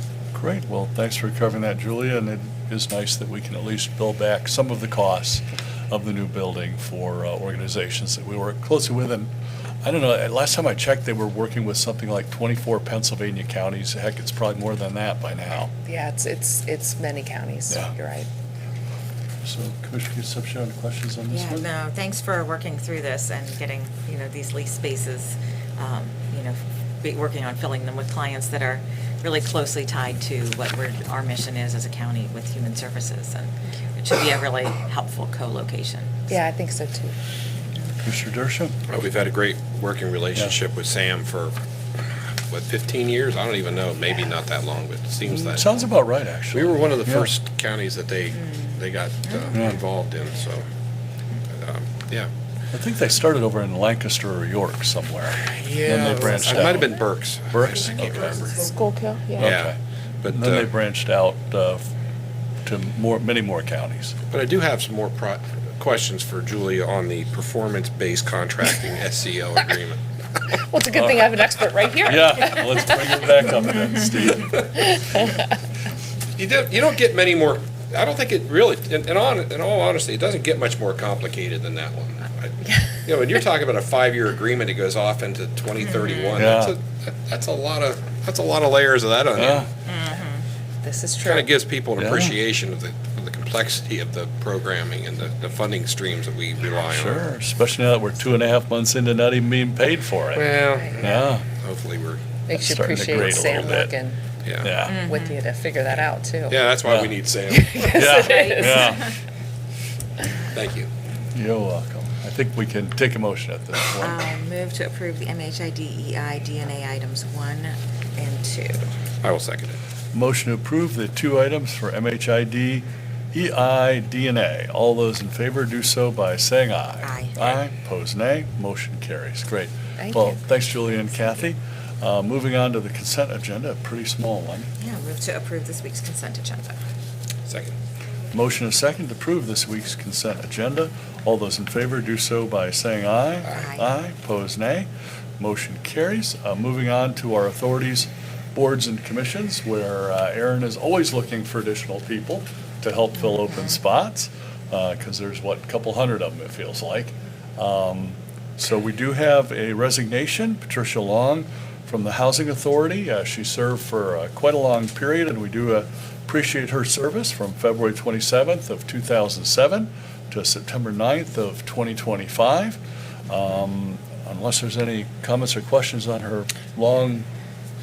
Great, well, thanks for covering that, Julia, and it is nice that we can at least bill back some of the costs of the new building for uh, organizations that we work closely with, and I don't know, uh, last time I checked, they were working with something like 24 Pennsylvania counties, heck, it's probably more than that by now. Yeah, it's, it's, it's many counties, Yeah. you're right. So Commissioner Concepcion, any questions on this Yeah, one? no, thanks for working through this and getting, you know, these lease spaces, um, you know, be working on filling them with clients that are really closely tied to what we're, our mission is as a county with human services. And it should be a really helpful co-location. Yeah, I think so too. Commissioner Dershowitz? Uh, We've had a great working relationship with Sam for, what, 15 years? I don't even know, maybe not that long, but it seems that. Sounds about right, actually. We were one of the Yeah. first counties that they, they got uh, Yeah. involved in, so, um, yeah. I think they started over in Lancaster or York somewhere. Then they branched out. It might have been Burke's. Burke's? I can't Okay. remember. Schuylkill, yeah. Okay. Yeah. But, And then they uh, branched out uh, to more, many more counties. But I do have some more pro- questions for Julia on the performance-based contracting SEO agreement. Well, it's a good thing I have an expert right here. Yeah, let's bring it back up then, Steve. You don't, you don't get many more, I don't think it really, in, in hon- in all honesty, it doesn't get much more complicated than that one. I- You know, when you're talking about a five-year agreement that goes off into 2031, that's Yeah. a, that's a lot of, that's a lot of layers of that on Yeah. there. This is Kind true. of gives people an Yeah. appreciation of the, of the complexity of the programming and the, the funding streams that we rely on. Sure, especially now that we're two and a half months into not even being paid for it. Well, Yeah, hopefully we're, Makes you starting to appreciate grate a Sam little bit. working yeah. yeah, with you to figure that out too. Yeah, that's why we Yeah. need Sam. yeah, is. yeah. Thank you. You're welcome. I think we can take a motion at this point. Um, Move to approve the MHIDEI DNA items one and two. I will second it. Motion to approve the two items for MHID, E EI, DNA. All those in favor do so by saying aye. Aye. Aye, pose nay, motion carries. Great. Thank Well, you. thanks Julie and Kathy. Uh, Moving on to the consent agenda, a pretty small one. Yeah, move to approve this week's consent agenda. Second. Motion and second to approve this week's consent agenda. All those in favor do so by saying aye. Aye. Aye, pose nay. Motion carries. Uh, Moving on to our authorities, boards, and commissions, where uh, Aaron is always looking for additional people to help fill open spots, because there's, what, a couple hundred of them, it feels like. Um, So we do have a resignation, Patricia Long, from the Housing Authority. Uh, She served for uh, quite a long period, and we do uh, appreciate her service from February 27th of 2007 to September 9th of 2025. Um, Unless there's any comments or questions on her long,